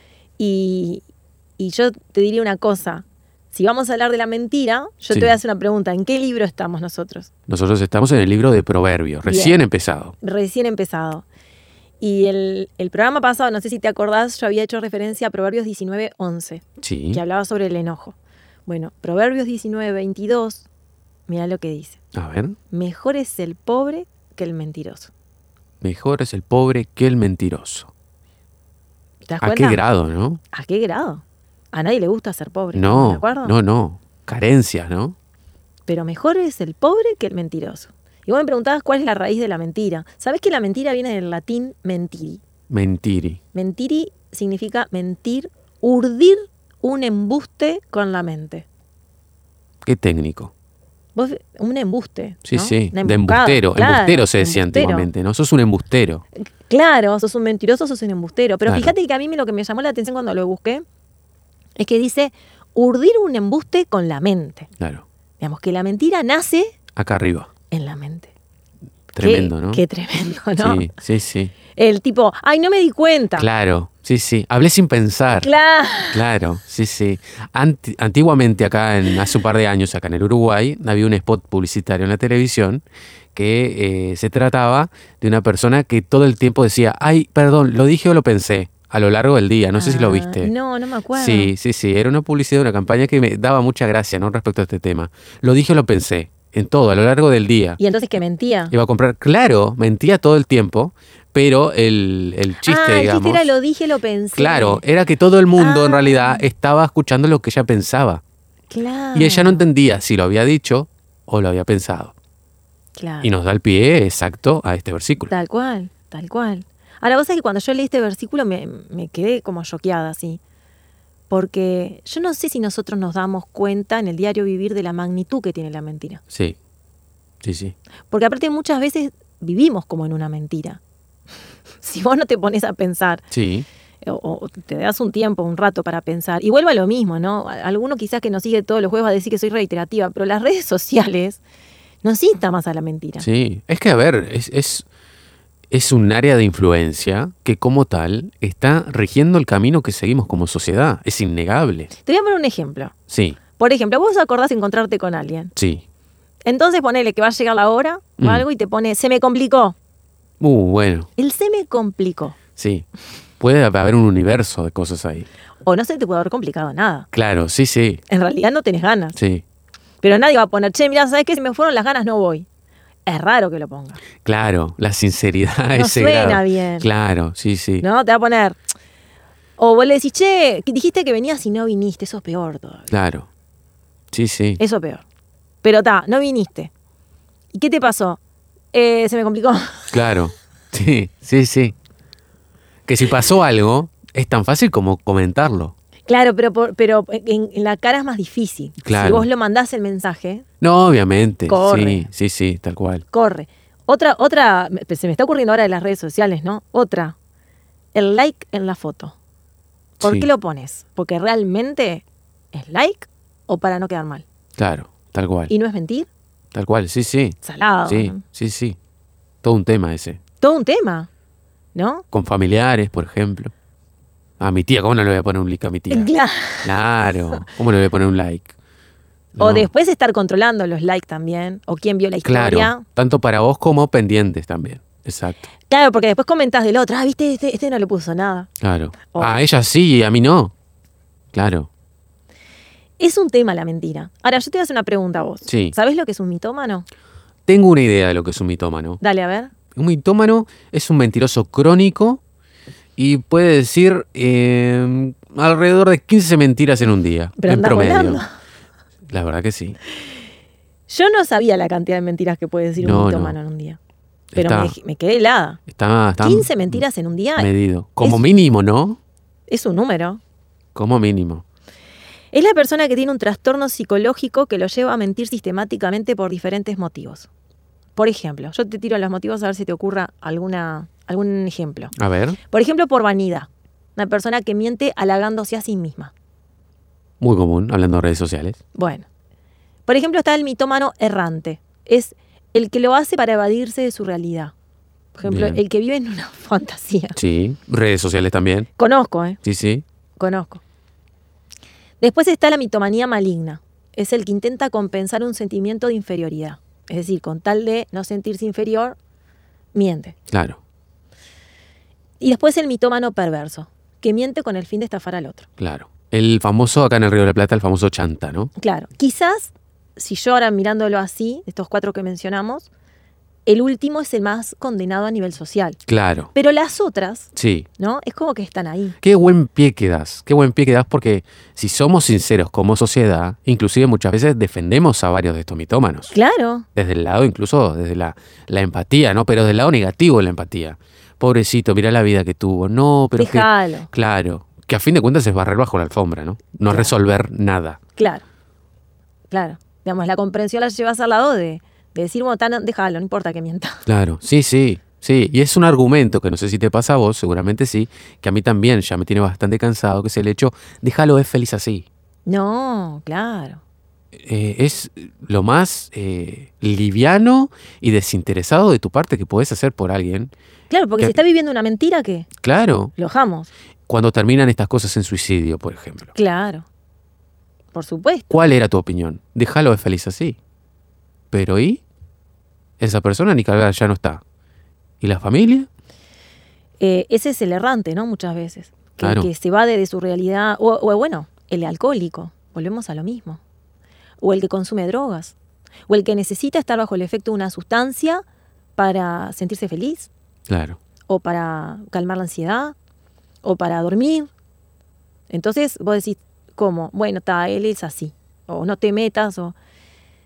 Y, y yo te diría una cosa. Si vamos a hablar de la mentira, Sí. yo te voy a hacer una pregunta. ¿En qué libro estamos nosotros? Nosotros estamos en el libro de Proverbios, recién Bien. empezado. Recién empezado. Y el, el programa pasado, no sé si te acordás, yo había hecho referencia a Proverbios 19.11, Sí. que hablaba sobre el enojo. Bueno, Proverbios 19.22, mirá lo que dice. A ver. Mejor es el pobre que el mentiroso. Mejor es el pobre que el mentiroso. ¿Te das ¿A cuenta? qué grado, no? ¿A qué grado? A nadie le gusta ser pobre. ¿De No, acuerdo? no, no. Carencias, ¿no? Pero mejor es el pobre que el mentiroso. Y vos me preguntabas cuál es la raíz de la mentira. ¿Sabés que la mentira viene del latín mentiri? Mentiri. Mentiri significa mentir, urdir un embuste con la mente. Qué técnico. Vos, un embuste. Sí, ¿no? sí. Una de emboscada. embustero. Claro, embustero se decía embustero. Eh, antiguamente, ¿no? Sos un embustero. Claro, sos un mentiroso, sos un embustero. Pero Claro. fíjate que a mí me- lo que me llamó la atención cuando lo busqué es que dice urdir un embuste con la mente. Claro. Digamos que la mentira nace Acá arriba. en la mente. Tremendo, Qué- ¿no? Qué tremendo, ¿no? Sí, sí, sí. El tipo, ay, no me di cuenta. Claro, sí, sí. Hablé sin pensar. Claro. Claro, sí, sí. Anti- antiguamente acá, en, hace un par de años acá en el Uruguay, había un spot publicitario en la televisión que eh, se trataba de una persona que todo el tiempo decía, ay, perdón, lo dije o lo pensé a lo largo del día, no sé si lo Ah, viste. No, no me acuerdo. Sí, sí, sí, era una publicidad, una campaña que me daba mucha gracia, ¿no? Respecto a este tema. Lo dije o lo pensé, en todo, a lo largo del día. Y entonces que mentía. Iba a comprar, claro, mentía todo el tiempo, pero el, el chiste, ah, el digamos. chiste era lo dije, lo pensé. Claro, eh, era que todo el mundo en Ah. realidad estaba escuchando lo que ella pensaba. Claro. Y ella no entendía si lo había dicho o lo había pensado. Claro. Y nos da el pie exacto a este versículo. Tal cual, tal cual. Ahora, vos sabés que cuando yo leí este versículo me, me quedé como choqueada, así. Porque yo no sé si nosotros nos damos cuenta en el diario vivir de la magnitud que tiene la mentira. Sí, sí, sí. Porque aparte muchas veces vivimos como en una mentira. Si vos no te pones a pensar Sí, o, o te das un tiempo, un rato para pensar. Y vuelvo a lo mismo, ¿no? A- Alguno quizás que nos sigue todos los jueves va a decir que soy reiterativa, pero las redes sociales nos instan más a la mentira. sí. Es que, a ver, es, es, es un área de influencia que como tal está rigiendo el camino que seguimos como sociedad. Es innegable. Te voy a poner un ejemplo. Sí, Por ejemplo, vos acordás de encontrarte con alguien. sí. Entonces ponele que va a llegar la hora Mm. o algo y te pone, se me complicó. Uh, bueno, El se me complicó. sí. Puede haber un universo de cosas ahí. O no se te puede haber complicado nada. Claro, sí, sí, En realidad no tenés ganas. sí. Pero nadie va a poner, che, mirá, ¿sabes qué? Se me fueron las ganas, no voy. Es raro que lo ponga. Claro, la sinceridad a No ese suena grado. bien. Claro, sí, sí. ¿No? Te va a poner. O vos le decís, che, dijiste que venías y no viniste. Eso es peor todavía. Claro. Sí, sí. Eso es peor. Pero está, no viniste. ¿Y qué te pasó? Eh, se me complicó. Claro. Sí, sí, sí. Que si pasó algo, es tan fácil como comentarlo. Claro, pero, por- pero en, en la cara es más difícil. Si Claro. vos lo mandás el mensaje, No, obviamente. Corre. Sí, sí, sí, tal cual. corre. Otra, otra, me- se me está ocurriendo ahora de las redes sociales, ¿no? Otra, el like en la foto. ¿Por Sí. qué lo pones? ¿Porque realmente es like o para no quedar mal? Claro, tal cual. ¿Y Ah, no es mentir? Tal cual, sí, sí. Salado. Sí, ¿no? sí, sí. Todo un tema ese. Todo un tema, ¿no? Con familiares, por ejemplo. A mi tía, ¿cómo no le voy a poner un like a mi tía? Claro. Claro. ¿Cómo le voy a poner un like? O No. después estar controlando los likes también, o quién vio la historia. Claro. Tanto para vos como pendientes también. Exacto. Claro, porque después comentás del otro, ah, viste, este, este no le puso nada. Claro. O- A ella sí y a mí no. Claro. Es un tema la mentira. Ahora, yo te voy a hacer una pregunta a vos. Sí. ¿Sabés lo que es un mitómano? Tengo una idea de lo que es un mitómano. Dale, a ver. Un mitómano es un mentiroso crónico y puede decir eh, alrededor de 15 mentiras en un día. Pero en anda promedio. volando. La verdad que sí. Yo no sabía la cantidad de mentiras que puede decir No, un no. mitómano en un día. Pero Está. me, dej- me quedé helada. Está, está 15 mentiras en un día medido. Como es- mínimo, ¿no? es un número. Como mínimo. Es la persona que tiene un trastorno psicológico que lo lleva a mentir sistemáticamente por diferentes motivos. Por ejemplo, yo te tiro los motivos a ver si te ocurra alguna, algún ejemplo. A ver. Por ejemplo, por vanidad. Una persona que miente halagándose a sí misma. Muy común, hablando de redes sociales. Bueno. Por ejemplo, está el mitómano errante. Es el que lo hace para evadirse de su realidad. Por ejemplo, Bien. el que vive en una fantasía. Sí. Redes sociales también. Conozco, ¿eh? Sí, sí. Conozco. Después está la mitomanía maligna. Es el que intenta compensar un sentimiento de inferioridad. Es decir, con tal de no sentirse inferior, miente. Claro, Y después el mitómano perverso, que miente con el fin de estafar al otro. claro. El famoso acá en el Río de la Plata, el famoso chanta, ¿no? Claro, quizás si yo ahora mirándolo así, estos cuatro que mencionamos, el último es el más condenado a nivel social. Claro. Pero las otras, Sí. ¿no? Es como que están ahí. Qué buen pie que das, qué buen pie que das porque si somos sinceros como sociedad, inclusive muchas veces defendemos a varios de estos mitómanos. Claro, Desde el lado, incluso desde la, la empatía, ¿no? Pero del lado negativo de la empatía. Pobrecito, mira la vida que tuvo. No, pero es que- déjalo. Claro. Que a fin de cuentas es barrer bajo la alfombra, ¿no? No Claro. resolver nada. Claro, claro. Digamos, la comprensión la llevas al lado de, de decir, bueno, tan, déjalo, no importa que mienta. Claro. Sí, sí. Sí, y es un argumento que no sé si te pasa a vos, seguramente sí, que a mí también ya me tiene bastante cansado, que es el hecho, déjalo, es feliz así. No, claro. Eh, es lo más eh, liviano y desinteresado de tu parte que puedes hacer por alguien. Claro, porque Que- si está viviendo una mentira, ¿qué? Claro, Lo jamos. cuando terminan estas cosas en suicidio, por ejemplo. Claro. Por supuesto. ¿Cuál era tu opinión? Déjalo de feliz así. Pero ¿y? Esa persona ni cargada ya no está. ¿Y la familia? Eh, ese es el errante, ¿no? Muchas veces. Que, Claro. que se va de, de su realidad. O, o, bueno, el alcohólico. Volvemos a lo mismo. O el que consume drogas. O el que necesita estar bajo el efecto de una sustancia para sentirse feliz. Claro. o para calmar la ansiedad, o para dormir. Entonces vos decís, ¿cómo? Bueno, está, él es así, o no te metas, o...